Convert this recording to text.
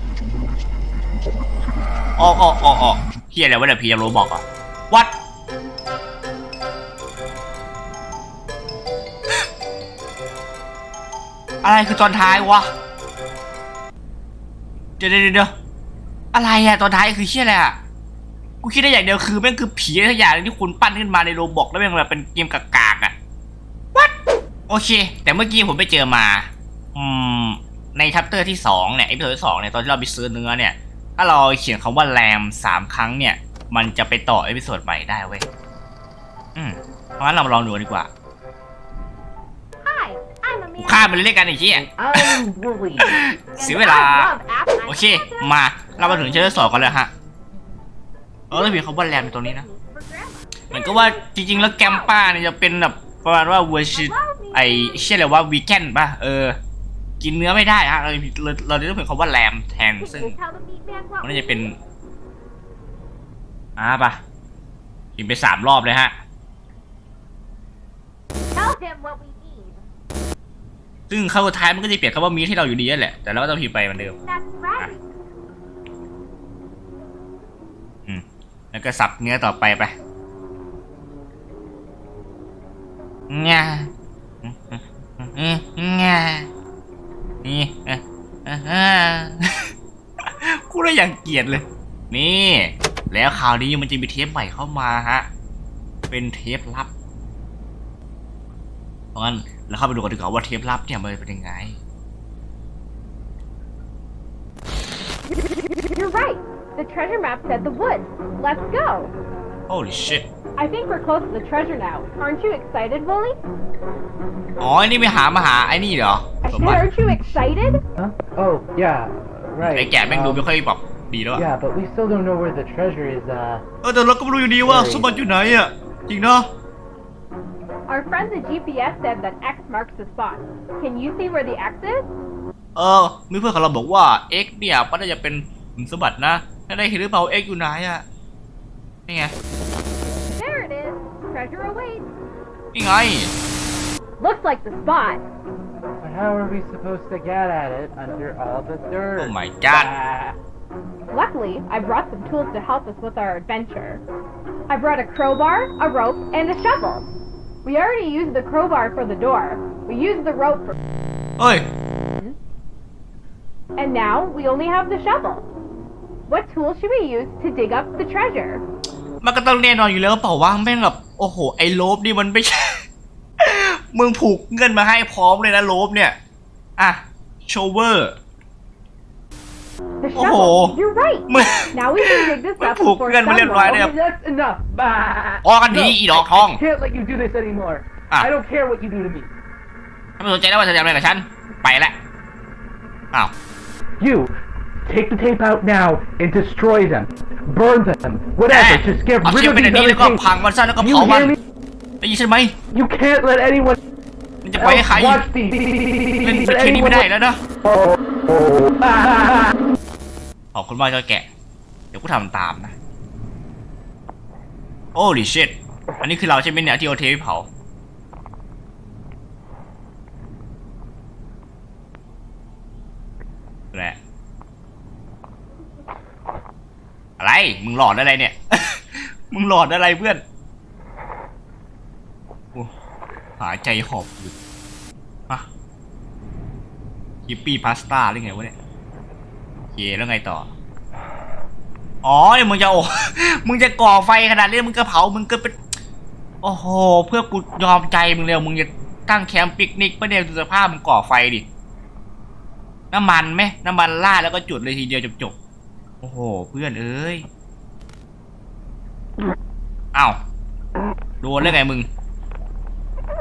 ออกออกออกออกเฮียอะไรวะเนี่ยพี่ยังรู้บอกอะวัดอะไรคือตอนท้ายวะ เดี๋ยวเดี๋ยวเดี๋ยว อะไรอะตอนท้ายคือเชี่ยอะไรอะกูคิดได้อย่างเดียวคือแม่งคือผีอะไรสักอย่างหนึ่งที่คุณปั้นขึ้นมาในโรบอกแล้วแม่งแบบเป็นเกมกากๆอะ What โอเค แต่เมื่อกี้ผมไปเจอมา อืม ในทัปเตอร์ที่สองเนี่ยเอพิโซดที่สองเนี่ยตอนที่เราไปซื้อเนื้อเนี่ย ถ้าเราเขียนคำว่าแรมสามครั้งเนี่ย มันจะไปต่อเอพิโซดใหม่ได้เว้ยอืมเพราะงั้นเรามาลองดูกันดีกว่า Hi, I'm กู Amanda. ฆ่ามันเลยเรียกกันไอ้เหี้ย I'm Willie. เสีย and เวลา I love apple โอเค มา เรามาถึงเชอสองกันเลยฮะเออแล้วมีคำว่าแรมตรงนี้นะเหมือนก็ว่าจริง ๆ แล้วแกมป้าเนี่ยจะเป็นแบบประมาณว่าเวอร์ชันไอเชื่อเลยว่าวีแกนป่ะเออ กินเนื้อไม่ได้ฮะเราเราเราจะต้องเป็นคำว่าแรมแทนซึ่งมันน่าจะเป็นอ่าป่ะกินไปสามรอบเลยฮะซึ่งเข้าท้ายมันก็จะเปลี่ยนคำว่ามีที่เราอยู่ดีนั่นแหละ แต่เราก็ต้องพิมพ์ไปเหมือนเดิม แล้วก็สับเนื้อต่อไปไปงาอืมอืมอืมงานี่เอ่าฮะกูได้อย่างเกลียดเลย นี่ แล้วคราวนี้มันจะมีเทปใหม่เข้ามาฮะ เป็นเทปลับเพราะงั้นเราเข้าไปดูกันดีกว่าว่าเทปลับเนี่ยมันเป็นยังไง You're right. The treasure map said the woods. Let's go. Holy shit. I think we're close to the treasure now. Aren't you excited, Wooly? อ๋อไอ้นี่ไปหามาหาไอ้นี่เหรอสมบัติ Aren't you excited? Huh? Oh, yeah, right. ไอ้แก่แม่งดู Um, Yeah, but we still don't know where the treasure is, uh... Our friend the GPS said that X marks the spot. Can you see where the X is? เออมีเพื่อนของเราบอกว่า X เนี่ยมันน่าจะเป็นหลุมสมบัตินะ แล้วได้เห็นหรือเปล่าเอ็กอยู่ไหนอ่ะนี่ไง There it is. Treasure awaits. นี่ไง Looks like the spot. But how are we supposed to get at it under all the dirt? Oh my god. Luckily, I brought some tools to help us with our adventure. I brought a crowbar, a rope, and a shovel. We already used the crowbar for the door. We used the rope for. Oi! And now we only have the shovel. What tool should we use to dig up the treasure? มันก็ต้องแน่นอนอยู่แล้วเปล่าวะแม่งแบบโอ้โห ไอ้โลบนี่มันไม่ใช่ มึงผูกเงินมาให้พร้อมเลยนะโลบเนี่ย อะ โชเวอร์ The Oh. shovel. You're right. มึง Now we can dig this มัน up ผูก before เงินมาเรียบร้อย someone แล้ว Okay, that's enough. Ah. ออกกันดีอีดอกทอง I can't let you do this anymore. Ah. I don't care what you do to me. ถ้าไม่สนใจแล้วว่าจะทำอะไรกับฉัน ไปละอ้าว You, take the tape out now and destroy them. Burn them. Whatever. Just get เอา rid เชือก of ไปใน these นี้ other แล้วก็ tapes. พังมันซะแล้วก็ You เผามัน hear me? ได้ยินใช่ไหม You can't let anyone มันจะปล่อยให้ else ใคร watch these. เล่น Let คืนนี้ไม่ anyone ได้ watch- แล้วนะ Oh, oh. Ah. ขอบคุณมากเจ้าแกะ เดี๋ยวกูทำตามนะ โอ้ดิชิตอันนี้คือเราใช่ไหมเนี่ยที่เอาเทปไปเผา แหละ อะไร มึ งหลอดอะไรเนี่ย มึงหลอดอะไรเพื่อนโอ้หายใจหอบอยู่อะยิปปี้พาสต้าหรือไงวะเนี่ยโอเคแล้วไงต่อ อ๋อเนี่ยมึงจะโอ้มึงจะก่อไฟขนาดนี้มึงก็เผา มึงก็เป็น โอ้โห เพื่อกูยอมใจมึงเร็ว มึงจะตั้งแคมป์ปิกนิกประเนี่ยวดูสภาพมึงก่อไฟดิ น้ำมันไหมน้ำมันราแล้วก็จุดเลยทีเดียวจบจบโอ้โห เพื่อนเอ้ย อ้าโดนแล้วไงมึง